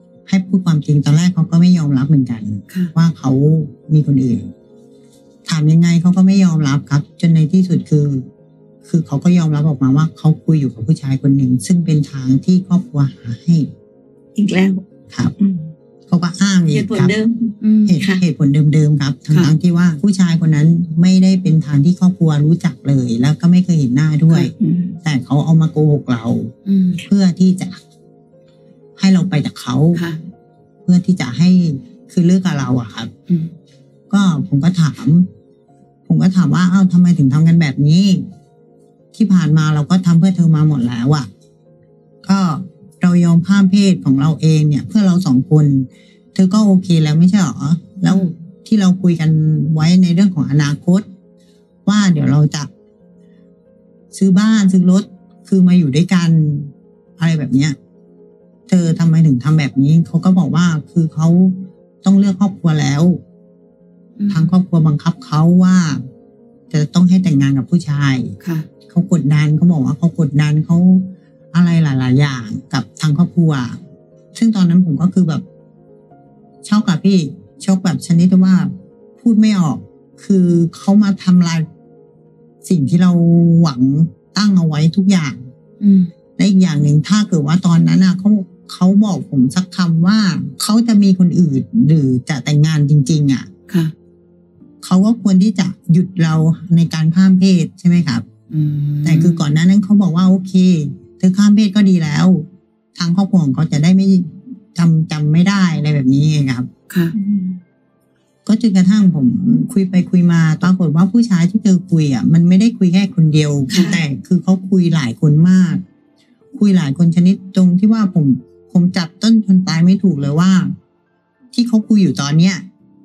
ให้พูดความจริงตอนแรกเขาก็ไม่ยอมรับเหมือนกัน ค่ะ ว่าเขามีคนอื่น ถามยังไงเขาก็ไม่ยอมรับครับ จนในที่สุดคือ คือเขาก็ยอมรับออกมาว่าเขาคุยอยู่กับผู้ชายคนหนึ่ง ซึ่งเป็นทางที่ครอบครัวหาให้ อีกแล้ว ครับ อืม เขาก็อ้างอี เห ก ตุผล ครับ เดิม อืม เหตุ ค่ะ เหตุผลเดิมๆครับทั้ง ค่ะ ทั้งที่ว่าผู้ชายคนนั้นไม่ได้เป็นทางที่ครอบครัวรู้จักเลย แล้วก็ไม่เคยเห็นหน้าด้วย อืม แต่เขาเอามาโกหกเรา อืม เพื่อที่จะให้เราไปจากเขา ค่ะ เพื่อที่จะให้คือเลิกกับเราอะครับ อืม ก็ผมก็ถาม ผมก็ถามว่าเอ้าทำไมถึงทำกันแบบนี้ ที่ผ่านมาเราก็ทำเพื่อเธอมาหมดแล้วอะก็เรายอมข้ามเพศของเราเองเนี่ย เพื่อเราสองคน เธอก็โอเคแล้วไม่ใช่หรอแล้วที่เราคุยกันไว้ในเรื่องของอนาคต ว่าเดี๋ยวเราจะ ซื้อบ้านซื้อรถคือมาอยู่ด้วยกันอะไรแบบเนี้ย เธอทำไมถึงทำแบบนี้เขาก็บอกว่าคือเขาต้องเลือกครอบครัวแล้ว ทางครอบครัวบังคับเขาว่า จะต้องให้แต่งงานกับผู้ชาย ค่ะ เขากดดันเขาบอกว่าเขากดดันเขาอะไรหลาย ๆ อย่างกับทางครอบครัว ซึ่งตอนนั้นผมก็คือแบบช็อกอะพี่ช็อกแบบชนิดที่ว่า พูดไม่ออก คือเขามาทำลายสิ่งที่เราหวังตั้งเอาไว้ทุกอย่าง อืม และอีกอย่างหนึ่งถ้าเกิดว่าตอนนั้นอ่ะเขาเขาบอกผมสักคำว่าเขาจะมีคนอื่น หรือจะแต่งงานจริง ๆ อ่ะ ค่ะ เขาก็ควรที่จะหยุดเราในการข้ามเพศใช่ไหมครับ อืม แต่คือก่อนหน้านั้นเขาบอกว่าโอเคเธอข้ามเพศก็ดีแล้ว ทางครอบครัวของเขาจะได้ไม่จำจำไม่ได้อะไรแบบนี้ไงครับ ค่ะ อืม ก็จนกระทั่งผมคุยไปคุยมาปรากฏว่าผู้ชายที่เธอคุยอ่ะมันไม่ได้คุยแค่คนเดียว ค่ะ แต่คือเขาคุยหลายคนมาก คุยหลายคนชนิดตรงที่ว่าผมผมจับต้นชนปลายไม่ถูกเลยว่า ที่เขาคุยอยู่ตอนเนี้ย